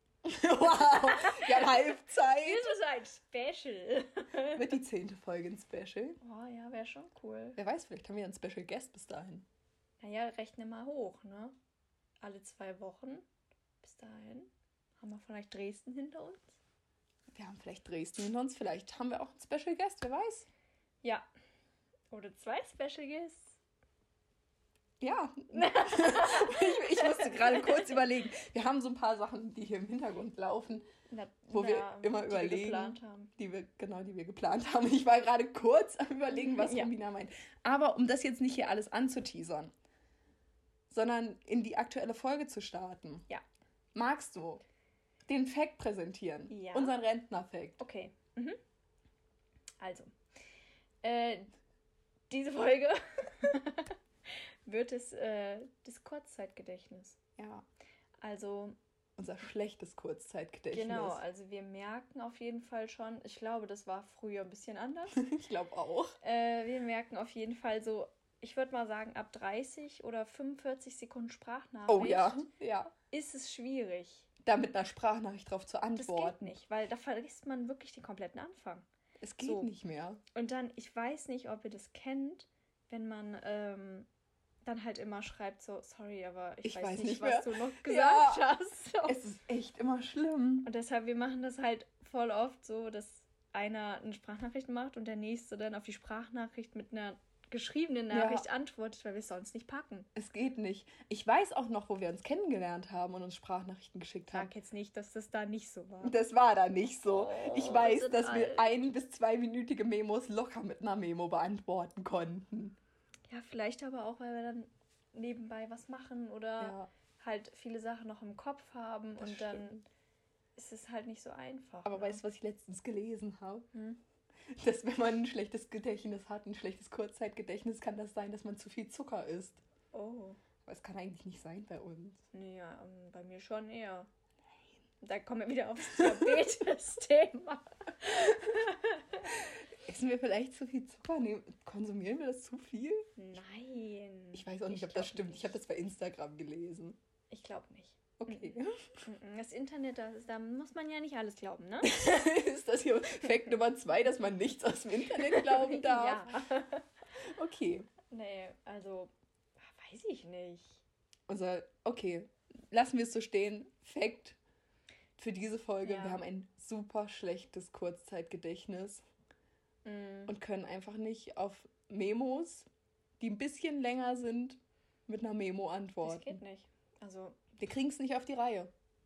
Wow, ja, Halbzeit. Das ist ein Special. Wird die zehnte Folge ein Special? Oh ja, wäre schon cool. Wer weiß, vielleicht haben wir einen Special Guest bis dahin. Naja, rechne mal hoch, ne? Alle zwei Wochen. Bis dahin haben wir vielleicht Dresden hinter uns. Wir haben vielleicht Dresden hinter uns, vielleicht haben wir auch einen Special Guest, wer weiß. Ja. Oder zwei Special Guests. Ja, ich, ich musste gerade kurz überlegen. Wir haben so ein paar Sachen, die hier im Hintergrund laufen, Na- wo na, wir immer die überlegen, geplant haben. die wir genau, die wir geplant haben. Ich war gerade kurz am überlegen, was Ja. Romina meint. Aber um das jetzt nicht hier alles anzuteasern, sondern in die aktuelle Folge zu starten, Ja. magst du den Fact präsentieren? Ja. Unseren Rentner-Fact. Okay. Mhm. Also, äh, diese Folge wird es äh, das Kurzzeitgedächtnis. Ja. Also, Unser schlechtes Kurzzeitgedächtnis. genau, also wir merken auf jeden Fall schon, ich glaube, das war früher ein bisschen anders. Ich glaube auch. äh, wir merken auf jeden Fall so, ich würde mal sagen, ab 30 oder 45 Sekunden Sprachnachricht Oh ja. Ja. ist es schwierig. Da mit einer Sprachnachricht drauf zu Das antworten. geht nicht, weil da vergisst man wirklich den kompletten Anfang. Es geht So. nicht mehr. Und dann, ich weiß nicht, ob ihr das kennt, wenn man ähm, dann halt immer schreibt, so, sorry, aber ich, weiß, nicht, mehr." was du noch Ja. gesagt hast. So. Es ist echt immer schlimm. Und deshalb, wir machen das halt voll oft so, dass einer eine Sprachnachricht macht und der nächste dann auf die Sprachnachricht mit einer geschriebenen Ja. Nachricht antwortet, weil wir es sonst nicht packen. Es geht nicht. Ich weiß auch noch, wo wir uns kennengelernt haben und uns Sprachnachrichten geschickt haben. Sag jetzt nicht, dass das da nicht so war. Das war da nicht so. Oh, ich weiß, wir sind dass wir alt. ein- bis zweiminütige Memos locker mit einer Memo beantworten konnten. Ja, vielleicht aber auch, weil wir dann nebenbei was machen oder Ja. halt viele Sachen noch im Kopf haben Das und dann stimmt. ist es halt nicht so einfach. Aber ne? weißt du, was ich letztens gelesen habe? Hm. Dass wenn man ein schlechtes Gedächtnis hat, ein schlechtes Kurzzeitgedächtnis, kann das sein, dass man zu viel Zucker isst. Oh, Aber es kann eigentlich nicht sein bei uns. naja, bei mir schon eher. Da kommen wir wieder aufs Diabetes-Thema. Essen wir vielleicht zu viel Zucker? Nehmen- konsumieren wir das zu viel? Nein. Ich weiß auch nicht, ob glaub das stimmt. Ich habe das bei Instagram gelesen. Ich glaube nicht. Okay. Mhm. Das Internet, das, da muss man ja nicht alles glauben, ne? Ist das hier Fact Nummer zwei, dass man nichts aus dem Internet glauben darf? Ja. Okay. Nee, also, weiß ich nicht. Unser, okay, lassen wir es so stehen. Fact für diese Folge: Ja. Wir haben ein super schlechtes Kurzzeitgedächtnis Mhm. und können einfach nicht auf Memos, die ein bisschen länger sind, mit einer Memo Das geht antworten. nicht. Also, Wir kriegen es nicht auf die Reihe.